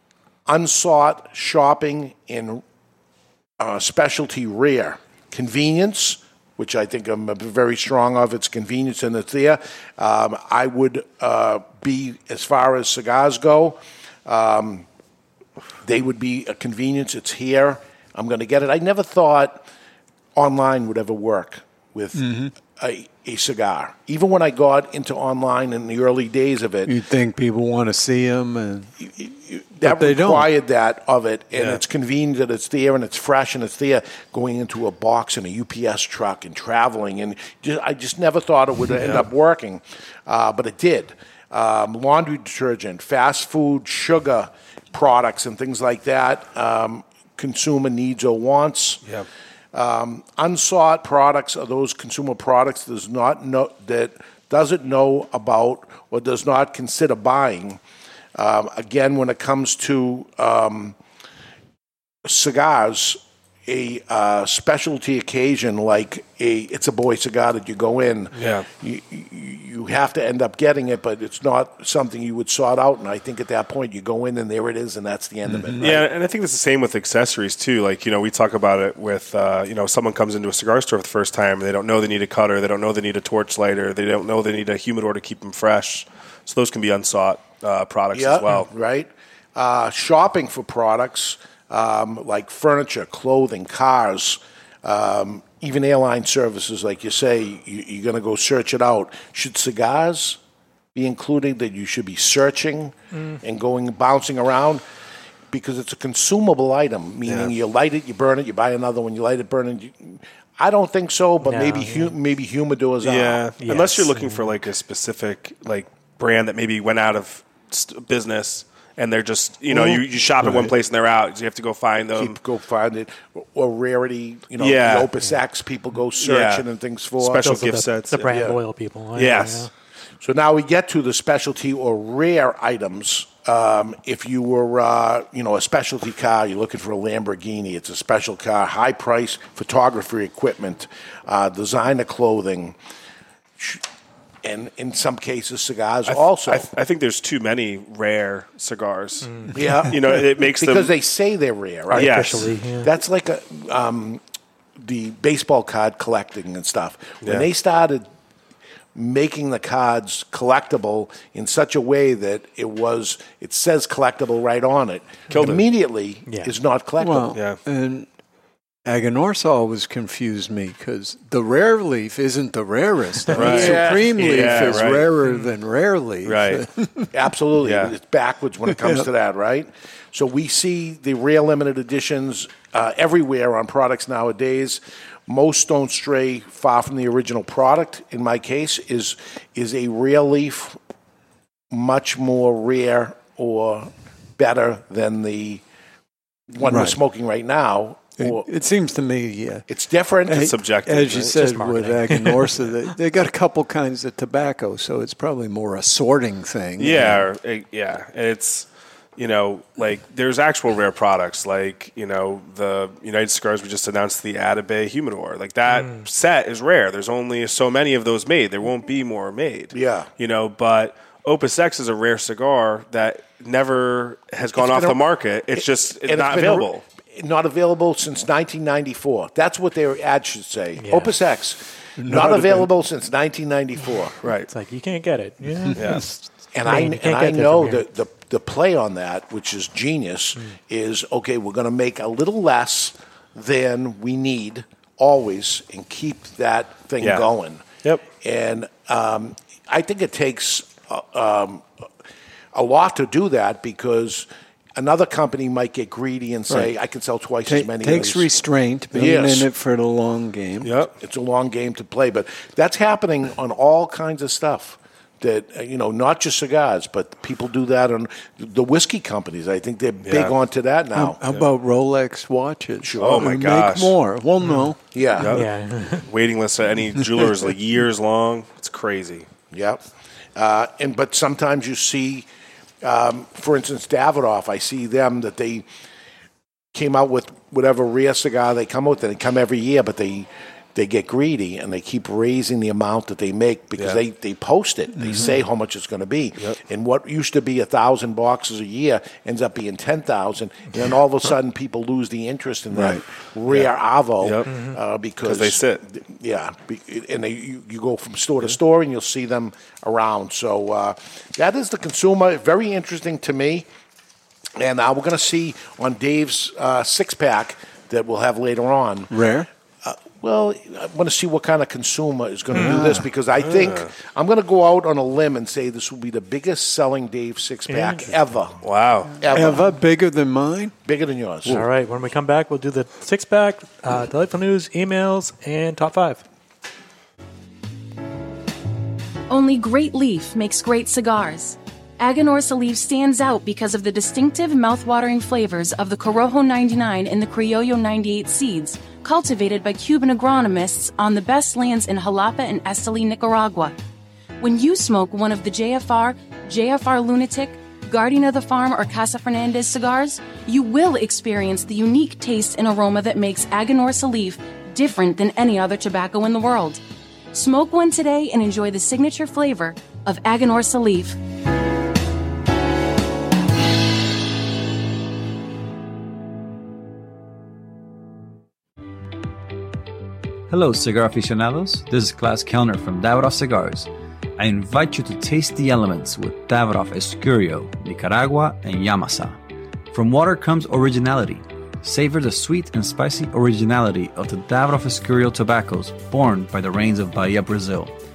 unsought shopping in uh, specialty rare convenience, which I think I'm very strong of. It's convenience and it's there. Um, I would uh, be as far as cigars go. Um, they would be a convenience. It's here. I'm going to get it. I never thought online would ever work. with Mm. a, a cigar. Even when I got into online in the early days of it, You'd think people want to see them, and that But they don't. required that of it, and Yeah. it's convenient that it's there and it's fresh and it's there. Going into a box in a UPS truck and traveling, and just, I just never thought it would end up working, uh, but it did. Um, laundry detergent, fast food, sugar products, and things like that. Um, consumer needs or wants. Yep. Um, unsought products are those consumer products does not know that doesn't know about or does not consider buying. Um, again, when it comes to um, cigars, a uh, specialty occasion like a it's a boy cigar that you go in, Yeah. you, you, you have to end up getting it, but it's not something you would sort out. And I think at that point you go in and there it is, and that's the end of it. right? Mm-hmm. Yeah, and I think it's the same with accessories too. Like you know, we talk about it with uh, you know, someone comes into a cigar store for the first time, they don't know they need a cutter, they don't know they need a torch lighter, they don't know they need a humidor to keep them fresh. So those can be unsought uh, products as well. Right. Uh, shopping for products um, like furniture, clothing, cars, um, even airline services, like you say, you, you're going to go search it out. Should cigars be included that you should be searching Mm. and going bouncing around? Because it's a consumable item, meaning you light it, you burn it, you buy another one, you light it, burn it. You, I don't think so, but maybe hu- maybe humidors are. Yeah, unless Yes. you're Mm-hmm. looking for like a specific like brand that maybe went out of st- business and they're just you know you, you shop at one place and they're out, so you have to go find them. Keep, go find it or rarity, you know, Yeah. the Opus X people go searching and things for special Those are gift the, sets. The brand Yeah. loyal people. Oh, I Yes. So now we get to the specialty or rare items. Um, if you were, uh, you know, a specialty car, you're looking for a Lamborghini. It's a special car, high price, photography equipment, uh, designer clothing, sh- and in some cases cigars also. I, th- I think there's too many rare cigars. Mm. yeah, You know, it makes because them. they say they're rare, right? Yes. Mm. Officially, yeah. That's like a, um, the baseball card collecting and stuff. When Yeah. they started making the cards collectible in such a way that it was, it says collectible right on it. Killed it. immediately Yeah. is not collectible. well, Yeah. and Agonorsa always confused me because the rare leaf isn't the rarest. I mean, Right. Yeah. Mm-hmm. Supreme leaf Yeah, is right. rarer than rare leaf. Right. Absolutely. Yeah. It's backwards when it comes to that, right? So we see the rare limited editions uh, everywhere on products nowadays. Most don't stray far from the original product. In my case, is is a rare leaf much more rare or better than the one we're Right. smoking right now? It, Or it seems to me, yeah. it's different. Hey, subjective, As you right? said with Agonorsa, they, they got a couple kinds of tobacco, so it's probably more a sorting thing. Yeah, or, uh, yeah, and it's you know like there's actual rare products like you know the United Cigars we just announced the Atabey Humidor like that Mm. set is rare. There's only so many of those made. There won't be more made. Yeah. you know, but Opus X is a rare cigar that never has gone It's off been a- the market. It's just it's And not been available. ar- not available since 1994. That's what their ad should say. Opus X, not, available since 1994. right. It's like you can't get it. Yeah. Yes. And Man, I you can't and I get that know from here. that the the play on that, which is genius, Mm. is okay. We're going to make a little less than we need always, and keep that thing Yeah. going. Yep. And um, I think it takes uh, um, a lot to do that because another company might get greedy and say, "I can sell twice Ta- as many." of takes these." restraint, being Yes. in it for the long game. Yep. it's a long game to play, but that's happening on all kinds of stuff. That uh, you know, not just cigars, but people do that on the whiskey companies. I think they're big Yeah. onto that now. How, how about Rolex watches? Oh, my Make gosh. more. Well, no. Mm-hmm. yeah, Yep. Yeah. Waiting lists at any jewelers like years long. It's crazy. Yep. Uh, and but sometimes you see, um, for instance, Davidoff. I see them that they came out with whatever rare cigar they come out with. They come every year, but they they get greedy and they keep raising the amount that they make because Yeah. Mm-hmm. they, they post it. They say how much it's going to be, and what used to be a thousand boxes a year ends up being ten thousand. And then all of a sudden, people lose the interest in that rare Avo Yep. Mm-hmm. uh, because they sit. yeah, be- and they, you, you go from store to store and you'll see them around. So uh, that is the consumer. Very interesting to me. And uh, we're going to see on Dave's uh, six pack that we'll have later on. Rare. well, I want to see what kind of consumer is going to do this because I think I'm going to go out on a limb and say this will be the biggest selling Dave six pack ever. Wow. Ever. Eva, bigger than mine? Bigger than yours. All right. When we come back, we'll do the six pack, uh, delightful news, emails, and top five. Only Great Leaf makes great cigars. Aganorsa Leaf stands out because of the distinctive mouthwatering flavors of the Corojo 99 and the Criollo 98 seeds, cultivated by Cuban agronomists on the best lands in Jalapa and Esteli, Nicaragua. When you smoke one of the JFR, JFR Lunatic, Guardian of the Farm, or Casa Fernandez cigars, you will experience the unique taste and aroma that makes Aganorsa Leaf different than any other tobacco in the world. Smoke one today and enjoy the signature flavor of Aganorsa Leaf. Hello, cigar aficionados. This is Klaus Kellner from Davidoff Cigars. I invite you to taste the elements with Davidoff Escurio, Nicaragua, and Yamasa. From water comes originality. Savor the sweet and spicy originality of the Davidoff Escurio tobaccos born by the rains of Bahia, Brazil.